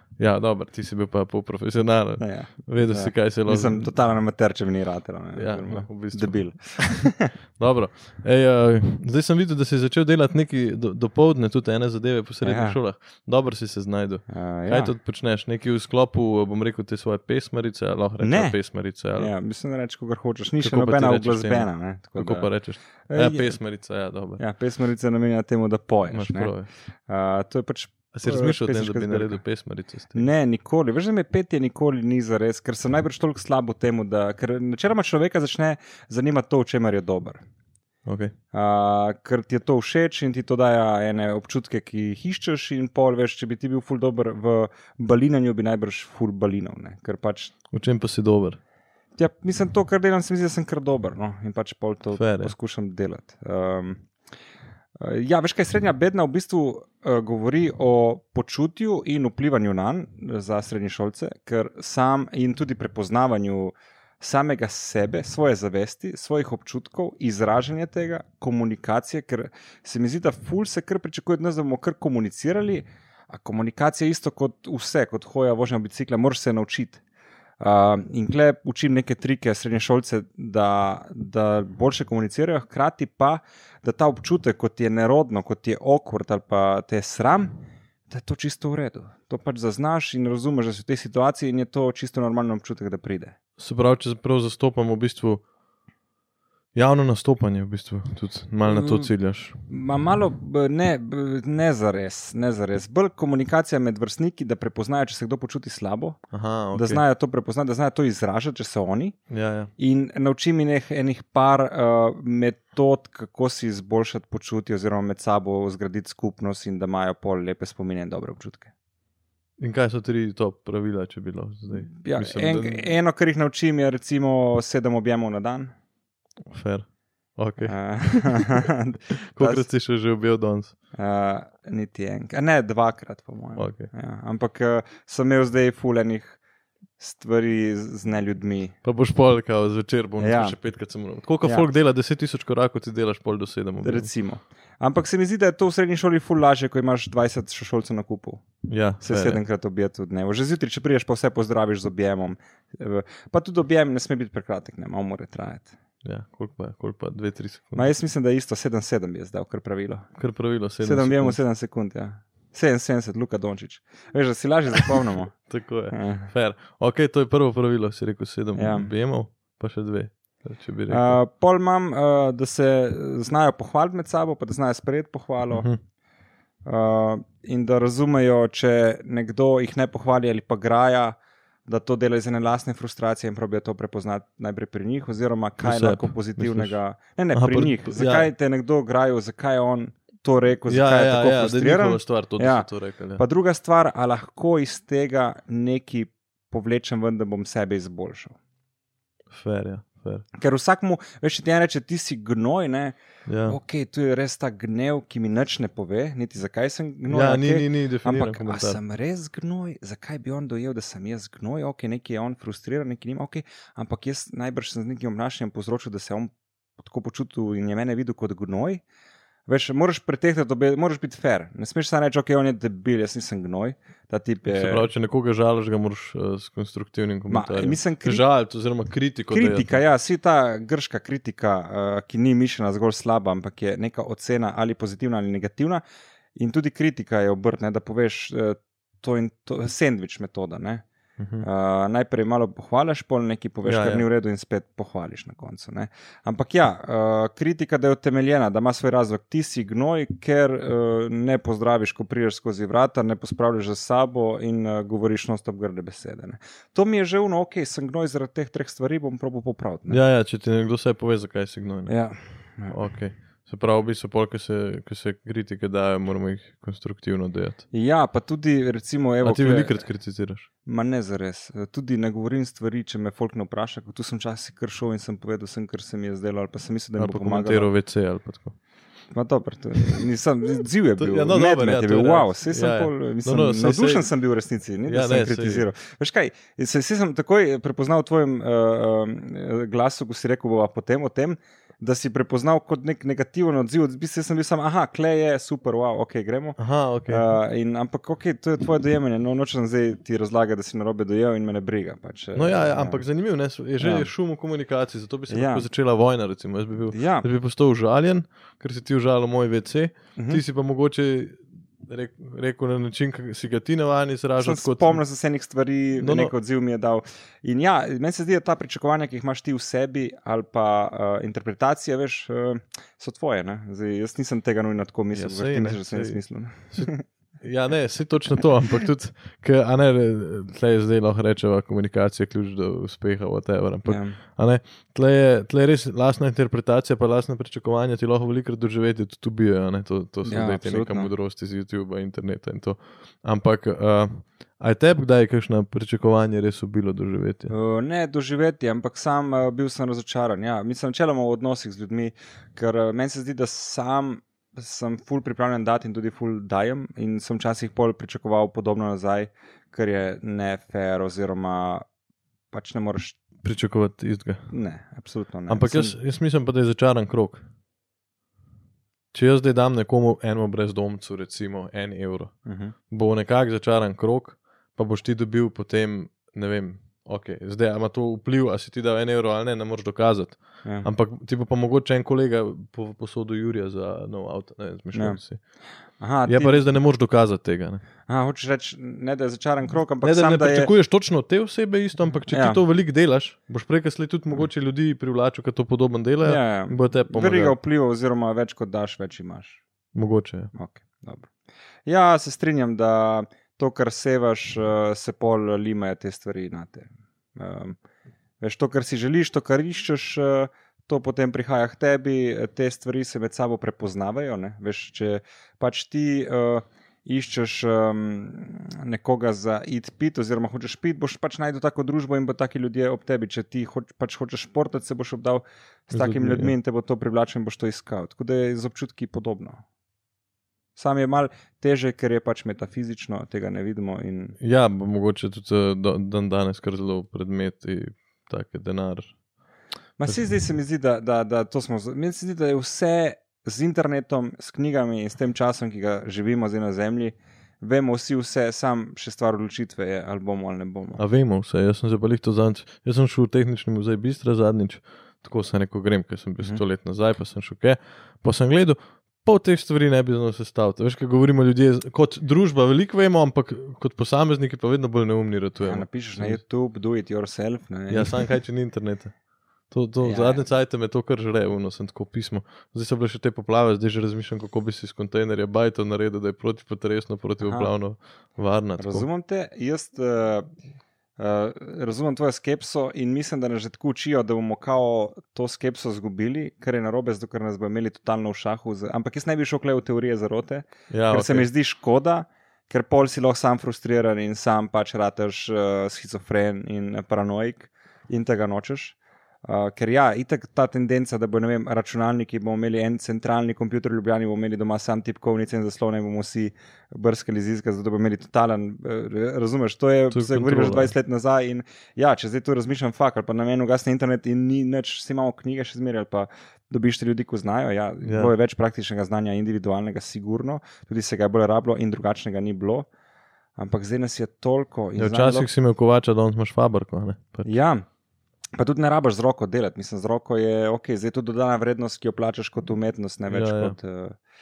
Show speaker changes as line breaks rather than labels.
ja, dobro, ti si bil pa polprofesionalen.
Ja, ja.
Vedel
ja.
si, kaj se lahko
Mislim, totalno amater, če mi ni rad.
Ja, no, v bistvu.
Debil.
Dobro. Ej, uh, zdaj sem videl, da si začel delati neki do, dopoledne, tudi ene zadeve po srednjih
Ja.
ja. šolah. Dobro si se znašel.
Uh,
Ja.
ja.
Kaj tudi počneš? Nekaj v sklopu, eh, bom rekel, te svoje pesmarice, ali lahko
Ne.
rečeš pesmarice. Ali... Ja.
Ja, mislim, da rečeš, kar hočeš. Ni še
Kako pa ti
nobena
rečeš
oglasbena. ne, tako
Kako
da-
pa rečeš?
Eh,
Ja,
je-
pesmarica, ja, dobro. Ja,
Ja, pesmarica namenja temu, da poješ.
Imaš
ne.
prav.
Uh, to je pač.
A si
eh,
razmišljal o tem, da
pesniška
bi
zbirka.
naredil pesmarice? s tem?
Ne, nikoli. Veš, da me petje nikoli ni za res, ker sem najbrž toliko slab v tem, da ker načeloma človeka začne zanimati to, v čemer je dober.
Okay.
Uh, ker ti je to všeč in ti to daja ene občutke, ki jih iščeš, in pol veš, če bi ti bil ful dober v balinanju, bi najbrž ful balinov, ne? ker pač.
V čem pa si dober?
Ja, mislim, to, kar delam, se mi zdi, da sem kar dober no? in pač pol to
Fair je.
poskušam delati. Um, eh, ja, veš, kaj srednja bedna v bistvu uh, govori o počutju in vplivanju na njega za srednješolce, ker sam in tudi prepoznavanju samega sebe, svoje zavesti, svojih občutkov, izražanje tega, komunikacije, ker se mi zdi, da ful se kar pričakuje od nas, da bomo kar komunicirali. A komunikacija je isto kot vse, kot hoja vožnja bicikla, moraš se naučiti. Uh, in kle učim neke trike srednje šolce, da, da boljše komunicirajo, hkrati pa, da ta občutek, kot ti je nerodno, kot ti je okvart ali pa te je sram, da je to čisto v redu. To pač zaznaš in razumeš, da si v tej situaciji in je to čisto normalen občutek, da pride.
Se pravi, če prav zastopam v bistvu javno nastopanje, v bistvu tudi malo na to
Mm.
ciljaš.
Ma malo b- ne, b- ne za res, ne za res. Bolj komunikacija med vrstniki, da prepoznajo, če se kdo počuti slabo, okay.
Aha,
da znajo to prepoznati, da znajo to izražati, če so oni.
Ja, ja.
In nauči mi neh, enih par uh, metod, kako si izboljšati počutje, oziroma med sabo zgraditi skupnost in da imajo pol lepe spomine in dobre občutke.
In kaj so tri to pravila, če bi bilo zdaj?
Ja,
Mislim,
en,
da-
Eno, kar jih naučim, je recimo sedem objemov na dan.
Fer. Okay.
Uh,
Kolikrat si še že objel danes?
uh, niti enkrat, ne dvakrat, po mojem. eh,
Okay.
Ja, ampak uh, sem imel zdaj fuljenih stvari z z ne ljudmi.
Pa boš pol, kao zvečer bom
Ja.
ja. še petkrat sem moral. Koliko
Ja.
ja. folk dela, 10.000 korakov ti delaš pol do 7.
Recimo. Ampak se mi zdi, da je to v srednji šoli ful laže, ko imaš 20 šolcev na kupu.
Ja,
Se
fair je.
sedemkrat obijete v dnevu. Že zjutraj, če priješ, pa vse pozdraviš z objemom. Eh, Pa tudi objem ne sme biti prekratek, ne, malo mora trajati.
Ja, koliko pa, je? koliko pa, 2-3
Ma
sekunde.
jaz mislim, da je isto 7-7 je zdaj, kar pravilo.
Kar pravilo, 7.
7 objemov, 7 sekund, ja. 77, Luka Dončić. Veš, da si lažje zapomnimo.
Tako je.
Eh.
Fair. Ok, to je prvo pravilo, si rekel 7
Ja.
ja. objemov, pa še dve. Če bi rekel.
Uh, pol imam, uh, da se znajo pohvaliti med sabo, pa da znajo sprejeti pohvalo. Uh
Mhm.
-huh. uh, in da razumejo, če nekdo jih ne pohvali ali pa graja, da to dela iz ene lastne frustracije in probijo to prepoznati najprej pri njih, oziroma kaj
sebi,
je lahko pozitivnega. Ne, ne,
Aha,
pri
pri-
njih.
ja.
Zakaj te je nekdo grajal, zakaj je on to rekel, zakaj je tako
ja, da je
frustriran.
njihova stvar, to, da
Ja.
ja. to rekel. Ja.
Pa druga stvar, a lahko iz tega nekaj povlečem ven, da bom sebe izboljšal.
Fair, ja. Fair.
Ker vsakmu, veš, če ti en reče, ti si gnoj, ne,
Ja.
Ok, tu je res ta gnev, ki mi nič ne pove, niti zakaj sem gnoj.
ja,
okej.
ni, ni, ni definiran
no, Ampak, a
komentar.
sem res gnoj, zakaj bi on dojel, da sem jaz gnoj, ok, neki je on frustriran, neki nima, ok, ampak jaz najbrž sem z nekim obnašanjem povzročil, da se je on tako počutil in je mene videl kot gnoj. Veš, moraš pretehtati, obe- moraš biti fair. Ne smeš samo reči, ok, on je debil, jaz nisem gnoj, ta tip je.
Se pravi, če nekoga žališ, ga moraš eh, s konstruktivnim
Ma, e,
komentarjem.
mislim, kri...
Žal, oziroma kritiko. da je to.
Kritika, ja, vsi ta grška kritika, uh, ki ni mišljena zgolj slaba, ampak je neka ocena ali pozitivna ali negativna. In tudi kritika je obrtna, da poveš, uh, to je sandvič metoda. ne.
Mhm.
Uh, najprej malo pohvališ, pol nekaj poveš, ja,
Ja,
kar ja.
ja.
ni v redu, in spet pohvališ na koncu. Ne? Ampak ja, uh, kritika, da je utemeljena, da ima svoj razlog. Ti si gnoj, ker uh, ne pozdraviš, ko priješ skozi vrata, ne pospravljaš za sabo in uh, govoriš non-stop grde besede. Ne? To mi je že uno, ok, sem gnoj zaradi teh treh stvari, bom probo popravil. ne.
Ja, ja, če ti nekdo vse pove, zakaj si gnojen.
Ja.
Okay. Se pravi, v bistvu, pol, ko se, ko se kritike dajo, moramo jih konstruktivno delati.
ja, pa tudi, recimo, evo,
A ti
ko je-
velikrat kritiziraš.
Ma ne za res. Tudi ne govorim stvari, če me folk ne vpraša. kot Tu sem včasih kršil in sem povedal, sem, kar se mi je zdelo, ali pa sem mislil, da mi
Ali
bo
pa
pomagalo.
komentiral VC ali pa tako.
Ma dobro, to je- nisem, odziv je
To-
bil,
ja, no,
medved
dobro, ja,
je
to
bil,
je
wow,
res.
vse sem,
Ja, ja.
pol, mislim,
No, no, saj-
navdušen
sej-
sem bil v resnici, ni, da
Ja,
sem
ne, sej-
kritiziral. Veš kaj, se, se sem takoj prepoznal v tvojem uh, um, glasu, ko si rekel, bova potem o tem, da si prepoznal kot nek negativen odziv, v bistvu sem bil sam, aha, kle je, super, wow, ok, gremo.
Aha, ok.
Uh, in, ampak ok, to je tvoje dojemanje, no nočem zdaj ti razlagati, da si narobe dojel in me ne briga. Pač, eh,
No, ja, ja, ampak zanimivo ne, so- je že
Ja.
ja. šum v komunikaciji, zato bi se
Ja.
ja. lahko začela vojna. Recimo. Jaz bi, bil,
Ja,
jaz bi postal užaljen, ker si ti užalil moj VC,
mhm.
ti si pa mogoče rek, rekel na način, ki si ga ti navaden
Sem
izražati.
se spomnil sem se enih stvari, no, no.
No, no.
nek odziv mi je dal. In ja, meni se zdi, da ta pričakovanja, ki jih imaš ti v sebi, ali pa uh, interpretacije, veš, uh, so tvoje. ne. Zdaj, jaz nisem tega nujno tako mislil,
Ja,
ja,
sej,
ti
ne,
misliš, da sem jaz
sej.
mislil. ne.
Ja, ne, se točno to, ampak tudi, ker ne, tle je zdaj lahko rečeva, komunikacija je ključ do uspeha, whatever. Ampak,
Ja.
a ne, tle, je, tle je res lastna interpretacija, pa lastna pričakovanja ti lahko veliko doživeti, tudi tu bijo, ne, to, to so
Ja,
ja, te neka
absolutno.
modrost iz YouTube, interneta in to. Ampak, uh, a je tebi kdaj kakšna pričakovanja res obilo doživeti?
Uh, ne doživeti, ampak sam uh, bil sem razočaran. Ja. Mislim, načeloma v odnosih z ljudmi, ker uh, meni se zdi, da sam sem ful pripravljen dati in tudi ful dajem. In sem včasih pol pričakoval podobno nazaj, ker je nefer oziroma pač ne moreš.
Pričakovati istega.
Ne, absolutno ne.
Ampak
Sem-
jaz, jaz mislim, pa, da je začaran krok. Če jaz zdaj dam nekomu, enemu brezdomcu, recimo, en evro.
Mhm.
bo nekako začaran krok, pa boš ti dobil potem, ne vem, okay, zdaj a ima to vpliv, a si ti dal en evro ali ne, ne moreš dokazati.
Ja.
Ampak ti bo pa mogoče en kolega po, posodil Jurija za nov avto, ne vem,
Ja.
zmišljujem si.
Aha,
Je
ti-
pa res, da ne moreš dokazati tega. Ne,
aha, hočeš reči, ne da je začaran krok, ampak
ne da
sam,
ne
da je,
pričakuješ točno te osebe isto, ampak če
Ja. Mhm.
ti to veliko delaš, boš prej kasneje tudi mogoče ljudi privlačil, ki to podoben delajo.
Ja, ja.
in Bo te
Veriga
pomagal.
vpliva, oziroma več kot daš, več imaš.
Mogoče. ja.
Okay, dobro. ja, se strinjam, da to, kar sevaš, eh, se pol limajo te stvari na te. Um, veš, to, kar si želiš, to, kar iščeš, eh, to potem prihaja k tebi, eh, te stvari se med sabo prepoznavajo. ne. Veš, če pač ti. Uh, Iščeš um, nekoga za id pit, oziroma hočeš pit, boš pač najdel tako družbo in bo taki ljudje ob tebi. Če ti hoč, pač hočeš športati, se boš obdal s
Z
takimi
ljudmi, ja.
ljudmi in te bo to privlačilo in boš to iskal. Tako da je z občutki podobno. sam je mal teže, ker je pač metafizično, tega ne vidimo. In,
Ja, bo mogoče tudi eh, do- dan danes kar zelo predmeti, take denar.
ma se zdaj se mi zdi, da, da, da to smo, z- meni se zdi, da je vse z internetom, s knjigami in s tem časom, ki ga živimo zdaj na zemlji, vemo vsi vse, sam še stvar odločitve je, ali bomo ali ne bomo.
A vemo vse, jaz sem se pa jih to zadnjič, jaz sem šel v tehnični muzej Bistra zadnjič, tako sem rekel, grem, ker sem bil
Mhm.
sto let nazaj, pa sem šel kaj. Pa sem gledal, pol teh stvari ne bi znal sestaviti. Veš, kaj govorimo ljudje, z- kot družba veliko vemo, ampak kot posamezniki pa vedno bolj neumni
Ja,
ratujemo.
napišeš na
Sem-
YouTube, do it yourself. Ne,
Ja, sam kaj, če ni interneta. To, to,
Ja,
ja,
ja.
zadnje cajt me to kar žre, uno sem tako pismo. Zdaj so bile še te poplave, zdaj že razmišljam, kako bi si iz kontejnerja bajto naredil, da je protipotresno, protipoplavno varno.
Razumem te, jaz uh, uh, razumem tvojo skepso in mislim, da nas že tako učijo, da bomo kao to skepso izgubili, kar je narobe, zato ker nas bo imeli totalno v šahu. Z, ampak jaz ne bi šel kle v teorije zarote,
Ja,
ker okay. se mi
okay.
zdi škoda, ker pol si lahko sam frustriran in sam pač rataš uh, schizofren in paranoik in tega nočeš. Uh, ker ja, itak ta tendenca, da bo ne vem, računalniki, bomo imeli en centralni komputer, ljubljeni bomo imeli doma sam tipkovnice in zaslone, in bomo vsi brskali zizka, zato da bomo imeli totalen, eh, razumeš, to je,
To
to
je
je se govori že
kontrola.
20 let nazaj in ja, če zdaj to razmišljam, fakt, ali pa na meni ugasne internet in ni nič, vsi imamo knjige še zmeraj, ali pa dobiš te ljudi, ko znajo, ja,
Ja.
ja. bilo je več praktičnega znanja, individualnega, sigurno, tudi se ga je bolj rabilo in drugačnega ni bilo, ampak zdaj nas je toliko in
Ja,
znanje
včasih si imel kovača, danes imaš fabriko. ne, pač.
Ja, pa tudi ne rabiš z roko delati, mislim, z roko je ok, zdaj je to dodana vrednost, ki jo plačaš kot umetnost, ne več
Ja,
ja,
ja.
ja. kot. Uh,